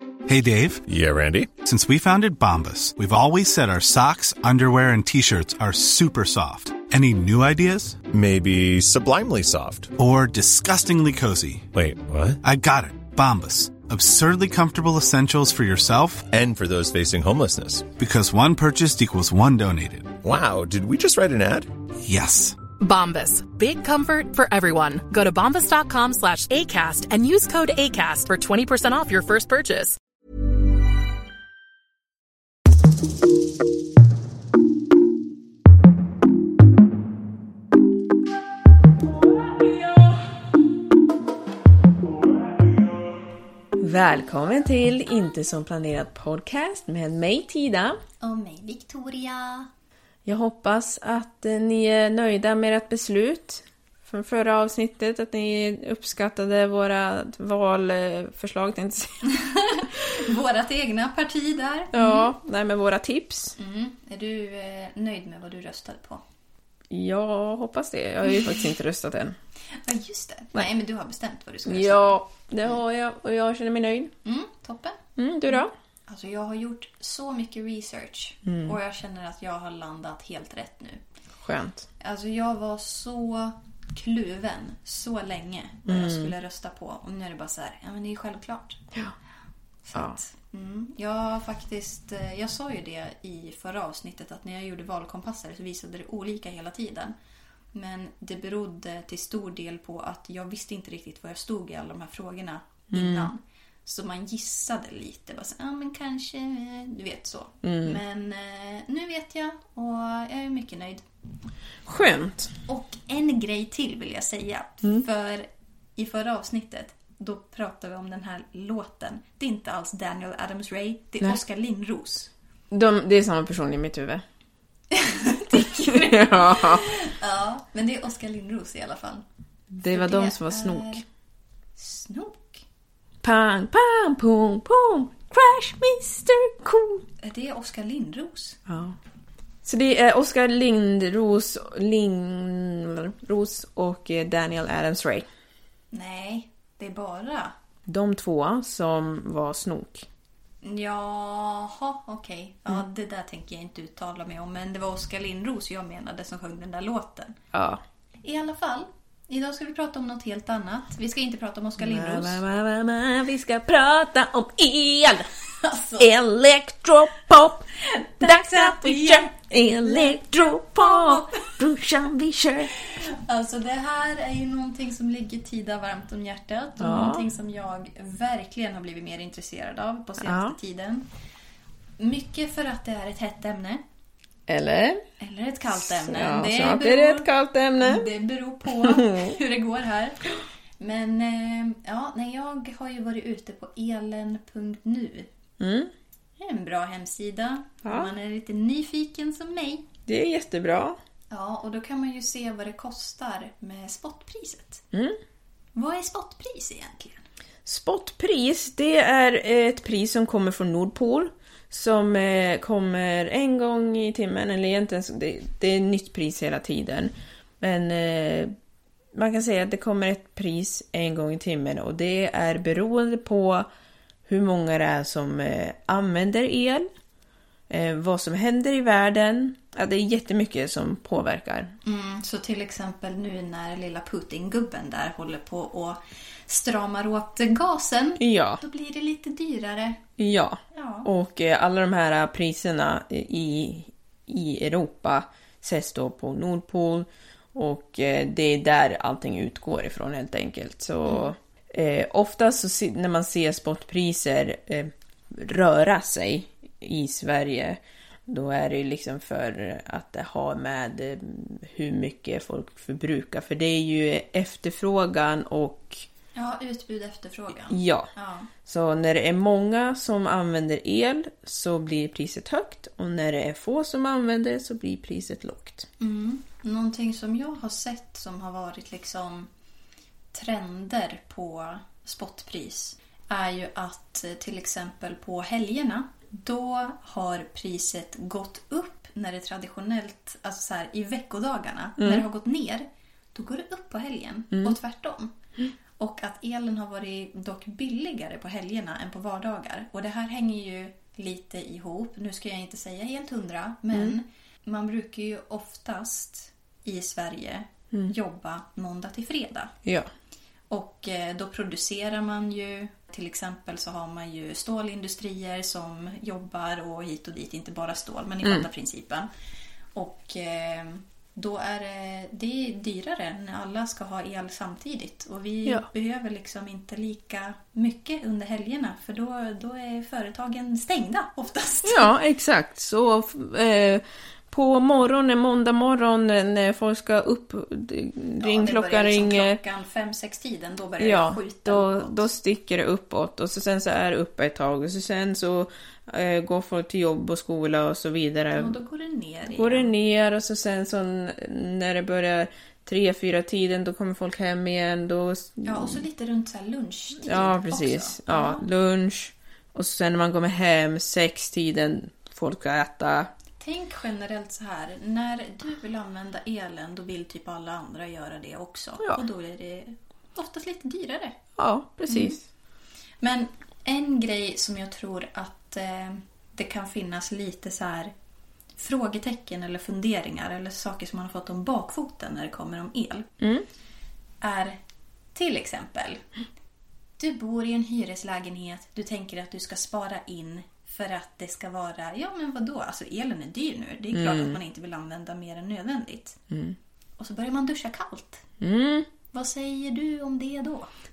Hey, Dave. Yeah, Randy. Since we founded Bombus, we've always said our socks, underwear, and t shirts are super soft. Any new ideas? Maybe sublimely soft. Or disgustingly cozy. Wait, what? I got it. Bombus. Absurdly comfortable essentials for yourself and for those facing homelessness. Because one purchased equals one donated. Wow, did we just write an ad? Yes. Bombas. Big comfort for everyone. Go to bombas.com slash ACAST and use code ACAST for 20% off your first purchase. Välkommen till Inte som planerat podcast med mig Tida. Och mig, Victoria. Jag hoppas att eh, ni är nöjda med ert beslut från förra avsnittet, att ni uppskattade våra valförslag, tänkte jag säga. Vårat egna parti där. Ja, nej men våra tips. Mm. Är du eh, nöjd med vad du röstade på? Jag hoppas det. Jag har ju faktiskt inte röstat än. Ja, just det. Nej, men du har bestämt vad du ska rösta Ja, det har jag och jag känner mig nöjd. på. Mm, toppen. Mm, du då? Alltså, jag har gjort så mycket research och jag känner att jag har landat helt rätt nu. Skönt. Alltså, jag var så kluven så länge vad jag skulle rösta på och nu är det bara så här, ja men det är självklart. Så Ja. att, mm, jag har faktiskt, eh, jag sa ju det i förra avsnittet att när jag gjorde valkompasser så visade det olika hela tiden. Men det berodde till stor del på att jag visste inte riktigt var jag stod i alla de här frågorna innan. Så man gissade lite. Bara så, ah, men kanske, eh, du vet så. Men eh, nu vet jag och jag är mycket nöjd. Skönt. Och en grej till vill jag säga. Mm. För i förra avsnittet då pratade vi om den här låten. Det är inte alls Daniel Adams-Ray, det är Oskar Lindros. De, det är samma person i mitt huvud. ja, Ja, men det är Oskar Lindros i alla fall. det var de som var snok. Snok? Pang, pang, pong, pong. Crash Mr Cool. Är det Oskar Lindros? Ja. Så det är Oskar Lindros, Lindros och eh, Daniel Adams-Ray. Nej, det är bara... De två som var snok. Jaha, okej. Ja, Mm. det där tänker jag inte uttala mig om. Men det var Oskar Lindros jag menade som sjöng den där låten. Ja. I alla fall, idag ska vi prata om något helt annat. Vi ska inte prata om Oskar Lindros. Vi ska prata om el! Alltså. Elektropop! Dags att vi kör elektropop! Brorsan vi kör! Alltså det här är ju någonting som ligger Tida varmt om hjärtat och någonting som jag verkligen har blivit mer intresserad av på senaste Ja. tiden. Mycket för att det är ett hett ämne. Eller? Eller ett kallt ämne. Ja, snart är det ett kallt ämne. Det beror på hur det går här. Men eh, ja, nej, jag har ju varit ute på elen.nu. Mm. Det är en bra hemsida. Ja. Om man är lite nyfiken som mig. Det är jättebra. Ja, och då kan man ju se vad det kostar med spotpriset. Mm. Vad är spotpris egentligen? Spotpris, det är eh, ett pris som kommer från Nordpol. Som eh, kommer en gång i timmen, eller egentligen så- det, det är nytt pris hela tiden. Men eh, man kan säga att det kommer ett pris en gång i timmen och det är beroende på hur många det är som eh, använder el. eh, vad som händer i världen. Ja, det är jättemycket som påverkar. Mm, så till exempel nu när lilla Putin-gubben där håller på och stramar åt gasen. Ja. Då blir det lite dyrare. Ja. Ja. Och eh, alla de här priserna i, i Europa sätts då på Nordpol och eh, det är där allting utgår ifrån helt enkelt. Så eh, oftast så se, när man ser spotpriser eh, röra sig i Sverige då är det ju liksom för att det har med eh, hur mycket folk förbrukar. För det är ju efterfrågan och Ja, utbud och efterfrågan. ja. Ja. Så när det är många som använder el så blir priset högt och när det är få som använder så blir priset lågt. Mm. Någonting som jag har sett som har varit liksom trender på spotpris är ju att eh, till exempel på helgerna då har priset gått upp när det traditionellt, alltså så här, i veckodagarna, när det har gått ner, då går det upp på helgen och tvärtom. Och att elen har varit dock billigare på helgerna än på vardagar. Och det här hänger ju lite ihop. Nu ska jag inte säga helt hundra, men man brukar ju oftast i Sverige jobba måndag till fredag. Ja. Och eh, då producerar man ju, till exempel så har man ju stålindustrier som jobbar och hit och dit, inte bara stål, men ni Mm. fattar principen. Och eh, då är det, det är dyrare när alla ska ha el samtidigt och vi Ja. behöver liksom inte lika mycket under helgerna för då, då är företagen stängda oftast. Ja, exakt. Så f- eh, på morgonen, måndag morgon eh, när folk ska upp, d- ringklockan börjar liksom ringer. Klockan fem, sex tiden, då börjar Ja, det skjuta då, uppåt. då sticker det uppåt och så sen så är det uppe ett tag och så sen så eh, går folk till jobb och skola och så vidare. och då går det ner går det igen. ner och så sen så n- när det börjar tre, fyra tiden då kommer folk hem igen. Då, Ja, och så lite runt så här lunchtid Mm. ja, precis. också. Ja, lunch. Och så sen när man kommer hem, sex tiden folk ska äta. Tänk generellt så här, när du vill använda elen då vill typ alla andra göra det också. Ja. Och då är det oftast lite dyrare. Ja, precis. Men en grej som jag tror att eh, det kan finnas lite så här frågetecken eller funderingar eller saker som man har fått om bakfoten när det kommer om el. Är till exempel, du bor i en hyreslägenhet, du tänker att du ska spara in för att det ska vara, ja men vad då? alltså elen är dyr nu. Det är klart att man inte vill använda mer än nödvändigt. Och så börjar man duscha kallt. Mm. Vad säger du om det då?